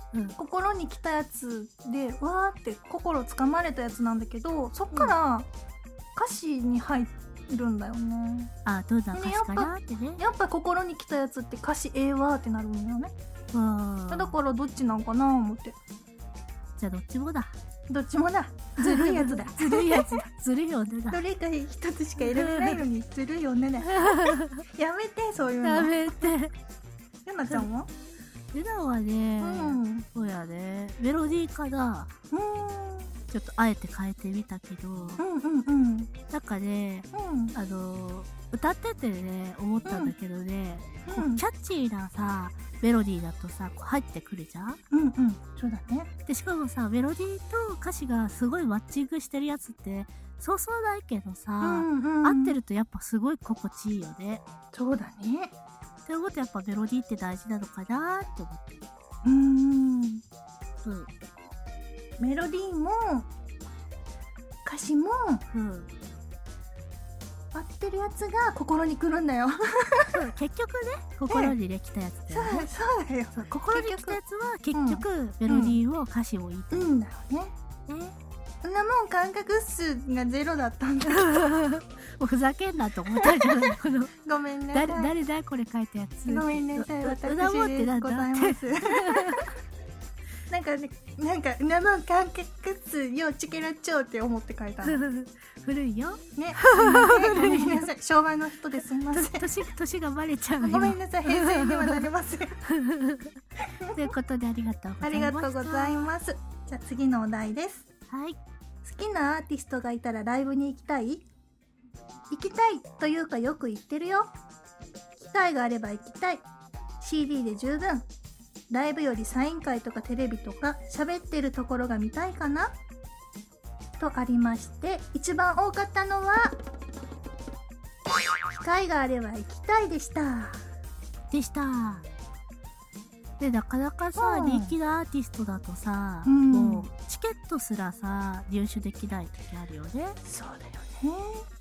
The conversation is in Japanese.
うん心に来たやつでわーって心つかまれたやつなんだけどそっから歌詞に入るんだよね、あ、どんな歌詞かなーってね。やっぱ心に来たやつって歌詞ええわーってなるんだよね、うん。だからどっちなんかな思ってじゃあどっちもだ。どっちもだずるいやつだ ずるいやつだ。ずるい女だ。 どれか一つしか選べないのに ずるい女だ やめてそういうやのめて。ゆなちゃんは普段はうね、んうんそうやね。メロディーかな。ちょっとあえて変えてみたけど、うんうんうんなんかね、うんあの歌っててね思ったんだけどね、こううんキャッチーなさメロディーだとさこう入ってくるじゃんうんうんそうだねでしかもさメロディーと歌詞がすごいマッチングしてるやつってそうそうないけどさ、うんうん合ってるとやっぱすごい心地いいよねそうだねって思ってやっぱメロディーって大事なのかなって思ってうーんうんメロディーも歌詞もうん、合ってるやつが心に来るんだよそう結局ね心にできたやつだそようねそうだよそう心に来たやつは結局局、メロディーも歌詞もいいっていいんだよねね、そんなもん感覚数がゼロだったん だもうふざけんなと思ったんじゃない このごめんなさい誰誰だこれ書いたやつごめんなさい私うなもんってでなんごだざいます なんかねなんか「うなもん感覚数よチケラチョウ」って思って書いたのね古い よすいませんごめんなさ い昭和の人ですいませんと年年がバレちゃうよごめんなさい平成ではなりませんということでありがとうござ あいまりしたがとうございます。じゃあ次のお題です。はい好きなアーティストがいたらライブに行きたい行きたいというかよく行ってるよ。機会があれば行きたい。CD で十分。ライブよりサイン会とかテレビとか喋ってるところが見たいかなとありまして、一番多かったのは、機会があれば行きたいでした。でしたでなかなかさ、うん人気のアーティストだとさ、うんもうチケットすらさ入手できない時あるよねそうだよ